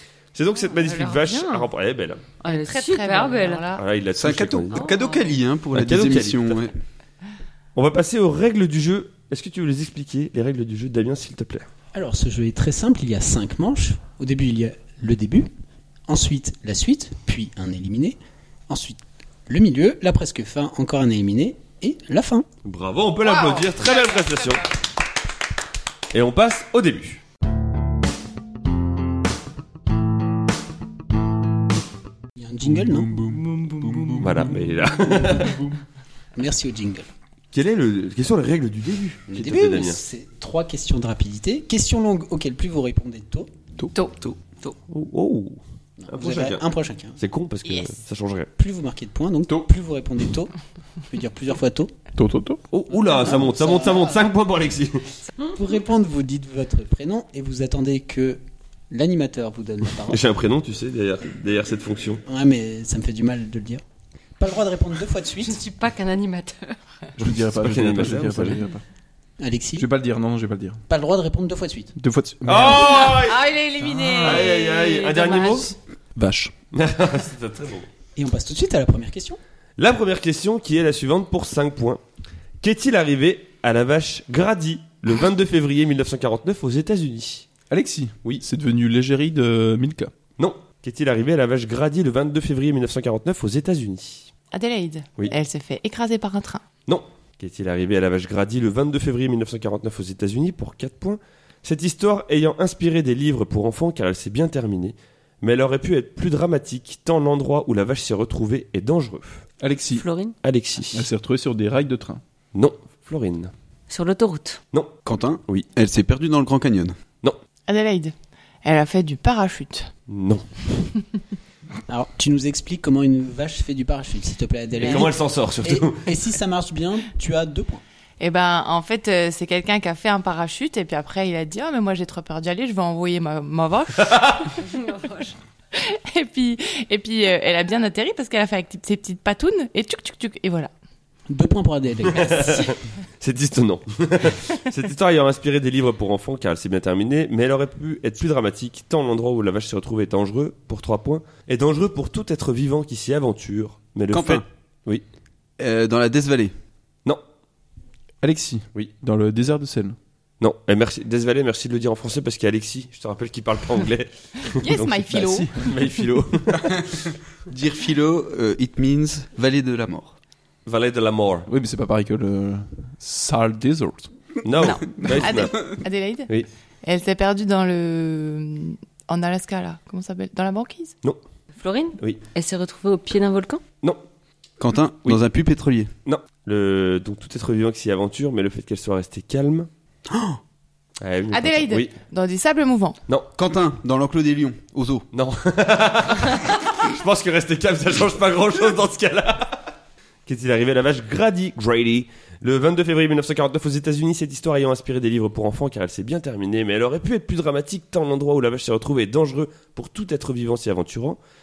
C'est donc cette magnifique alors, Ah. vache bien. à remporter. Elle est belle. Ah, Elle est très super très belle. alors là. Voilà, il l'a C'est un touchée, cadeau, comme on dit. un cadeau Cali hein, pour Un la cadeau deuxième Cali, émission. tout à ouais. On va passer aux règles du jeu. Est-ce que tu veux les expliquer, les règles du jeu, Damien, s'il te plaît Alors, ce jeu est très simple. Il y a cinq manches. Au début, il y a le début. Ensuite, la suite. Puis un éliminé. Ensuite, le milieu. La presque fin. Encore un éliminé. Et la fin. Bravo, on peut l'applaudir. Très belle prestation. Et on passe au début. Il y a un jingle, non Voilà, mais il est là. Merci au jingle. Quelle est le... Quelles sont les règles du début Le s'il te plaît, début, Damien c'est trois questions de rapidité. Questions longues auxquelles plus vous répondez tôt. Tôt. Oh, oh. Non, Un Ah, vous pour avez chacun. un point chacun. C'est con parce que Yes. ça changerait. Plus vous marquez de points, donc Tôt. plus vous répondez tôt. Je veux dire plusieurs fois tôt. Tôt, tôt, tôt. Oh, oula, ça monte, ça monte, ça monte. 5 points pour Alexis. Pour répondre, vous dites votre prénom et vous attendez que l'animateur vous donne la parole. J'ai un prénom, tu sais, derrière, derrière cette fonction. Ouais, mais ça me fait du mal de le dire. Pas le droit de répondre deux fois de Je ne suite. suis pas qu'un animateur. Je le dirai C'est pas, pas je qu'il y le en a dirai pas, je le dirai pas, pas, je le dirai pas. Alexis, Je vais pas le dire, non, non, je vais pas le dire. pas le droit de répondre deux fois de suite. Deux fois de suite. Oh Aïe, Ah, il est éliminé. aïe, aïe. Un dernier mot Dommage. Vache. C'était très bon. Et on passe tout de suite à la première question. La première question qui est la suivante pour 5 points. Qu'est-il arrivé à la vache Grady le 22 février 1949 aux États-Unis Alexis, Oui. c'est devenu l'égérie de Milka. Non. Qu'est-il arrivé à la vache Grady le 22 février 1949 aux États-Unis Adélaïde. Oui. Elle s'est fait écraser par un train. Non. Qu'est-il arrivé à la vache Grady le 22 février 1949 aux États-Unis pour 4 points Cette histoire ayant inspiré des livres pour enfants car elle s'est bien terminée, mais elle aurait pu être plus dramatique tant l'endroit où la vache s'est retrouvée est dangereux. Alexis, Florine Alexis. elle s'est retrouvée sur des rails de train. Non. Florine. Sur l'autoroute. Quentin Oui. Elle s'est perdue dans le Grand Canyon. Adélaïde. Elle a fait du parachute. Non. Alors, tu nous expliques comment une vache fait du parachute, s'il te plaît, Adèle. Et comment elle s'en sort Et, surtout et si ça marche bien, tu as deux points. Eh ben, en fait, euh, c'est quelqu'un qui a fait un parachute et puis après, il a dit, ah, mais moi, j'ai trop peur d'y aller, je vais envoyer ma, ma vache. et puis, et puis, euh, elle a bien atterri parce qu'elle a fait avec t- ses petites patounes et tuc, tuc, tuc. Et voilà. Deux points pour Adèle. C'est dissonant. Cette histoire ayant inspiré des livres pour enfants car elle s'est bien terminée, mais elle aurait pu être plus dramatique tant l'endroit où la vache s'est retrouvée est dangereux pour 3 points, est dangereux pour tout être vivant qui s'y aventure. Mais le Quentin. fait... Oui. Euh, dans la Death Valley. Alexis, Oui. dans le désert de Seine. Non, et merci, Death Valley, merci de le dire en français parce qu'il y a Alexis, je te rappelle qu'il parle pas anglais. Yes, Donc, my philo. bah, si, my philo. Dire philo, euh, it means vallée de la mort. Valley de la mort. Oui, mais c'est pas pareil que le Sal Desert. No. Non. Nice Adé- map. Adélaïde? Oui. Elle s'est perdue dans le, en Alaska, là. Comment ça s'appelle? Dans la banquise? Florine Oui. Elle s'est retrouvée au pied d'un volcan Quentin, Oui. dans un puits pétrolier. Non. Le, donc tout être vivant qui s'y aventure, mais le fait qu'elle soit restée calme. Ah, oui, Oh Adélaïde. Oui. Dans des sables mouvants. Quentin, dans l'enclos des lions, aux eaux. Non. je pense que rester calme, ça change pas grand chose dans ce cas-là. Qu'est-il arrivé à la vache Grady Grady Le 22 février 1949 aux États-Unis, cette histoire ayant inspiré des livres pour enfants car elle s'est bien terminée, mais elle aurait pu être plus dramatique tant l'endroit où la vache s'est retrouvée est dangereux pour tout être vivant s'y aventurant.